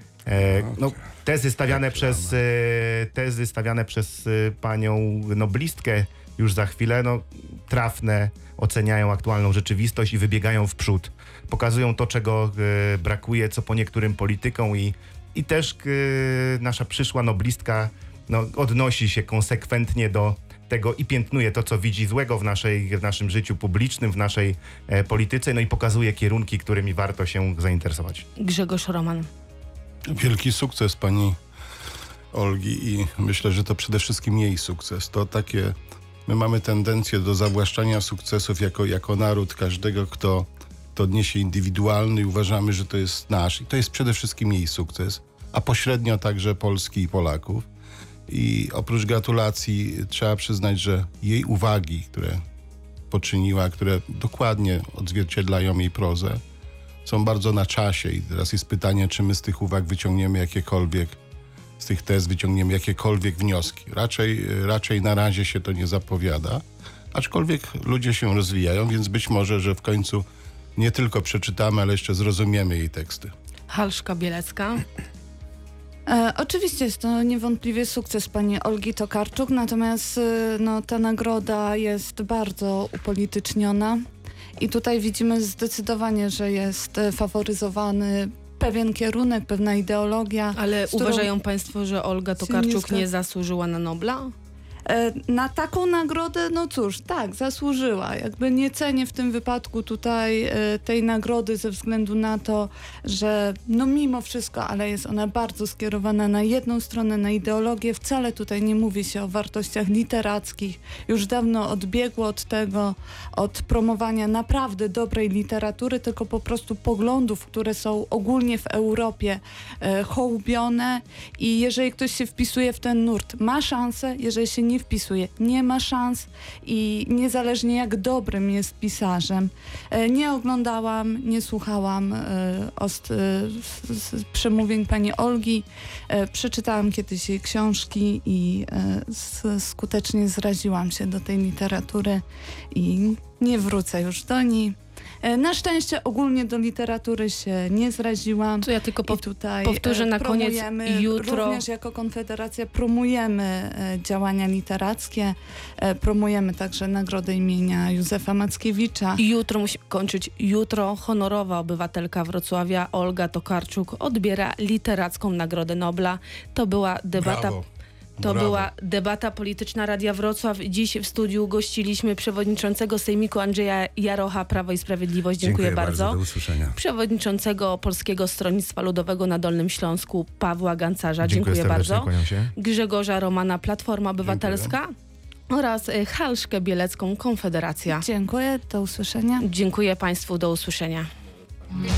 E, no, tezy stawiane przez, e, tezy stawiane przez e, panią noblistkę już za chwilę, no, trafne, oceniają aktualną rzeczywistość i wybiegają w przód. Pokazują to, czego e, brakuje, co po niektórym politykom i, i też e, nasza przyszła noblistka no, odnosi się konsekwentnie do tego i piętnuje to, co widzi złego w, naszej, w naszym życiu publicznym, w naszej e, polityce, no i pokazuje kierunki, którymi warto się zainteresować. Grzegorz Roman. Wielki sukces pani Olgi i myślę, że to przede wszystkim jej sukces. To takie, my mamy tendencję do zawłaszczania sukcesów jako, jako naród każdego, kto to odniesie indywidualny i uważamy, że to jest nasz. I to jest przede wszystkim jej sukces, a pośrednio także Polski i Polaków. I oprócz gratulacji trzeba przyznać, że jej uwagi, które poczyniła, które dokładnie odzwierciedlają jej prozę, są bardzo na czasie. I teraz jest pytanie, czy my z tych uwag wyciągniemy jakiekolwiek, z tych tez wyciągniemy jakiekolwiek wnioski. Raczej, raczej na razie się to nie zapowiada, aczkolwiek ludzie się rozwijają, więc być może, że w końcu nie tylko przeczytamy, ale jeszcze zrozumiemy jej teksty. Halszka Bielecka. E, oczywiście jest to niewątpliwie sukces pani Olgi Tokarczuk, natomiast e, no, ta nagroda jest bardzo upolityczniona i tutaj widzimy zdecydowanie, że jest e, faworyzowany pewien kierunek, pewna ideologia. Ale którą uważają państwo, że Olga Tokarczuk nie zasłużyła na Nobla? E, Na taką nagrodę, no cóż, tak, zasłużyła. Jakby nie cenię w tym wypadku tutaj e, tej nagrody ze względu na to, że no mimo wszystko, ale jest ona bardzo skierowana na jedną stronę, na ideologię. Wcale tutaj nie mówi się o wartościach literackich. Już dawno odbiegło od tego, od promowania naprawdę dobrej literatury, tylko po prostu poglądów, które są ogólnie w Europie e, hołubione i jeżeli ktoś się wpisuje w ten nurt, ma szansę, jeżeli się nie wpisuje, nie ma szans i niezależnie jak dobrym jest pisarzem. E, Nie oglądałam, nie słuchałam e, ost, e, przemówień pani Olgi. Przeczytałam kiedyś jej książki i skutecznie zraziłam się do tej literatury i nie wrócę już do niej. E, Na szczęście ogólnie do literatury się nie zraziłam. To ja tylko I tutaj powtórzę e, na koniec, jutro- Również jako Konfederacja promujemy e, działania literackie, promujemy także nagrodę imienia Józefa Mackiewicza. Jutro musimy kończyć. Jutro honorowa obywatelka Wrocławia Olga Tokarczuk odbiera literacką Nagrodę Nobla. To była debata. Brawo. To Brawo. była debata polityczna Radia Wrocław. Dziś w studiu gościliśmy przewodniczącego Sejmiku Andrzeja Jarocha, Prawo i Sprawiedliwość. Dziękuję, bardzo. Do usłyszenia. Przewodniczącego Polskiego Stronnictwa Ludowego na Dolnym Śląsku, Pawła Gancarza. Dziękuję Dziękuję, bardzo. Grzegorza Romana, Platforma Obywatelska. Oraz y, Halszkę Bielecką, Konfederacja. Dziękuję, do usłyszenia. Dziękuję Państwu, do usłyszenia.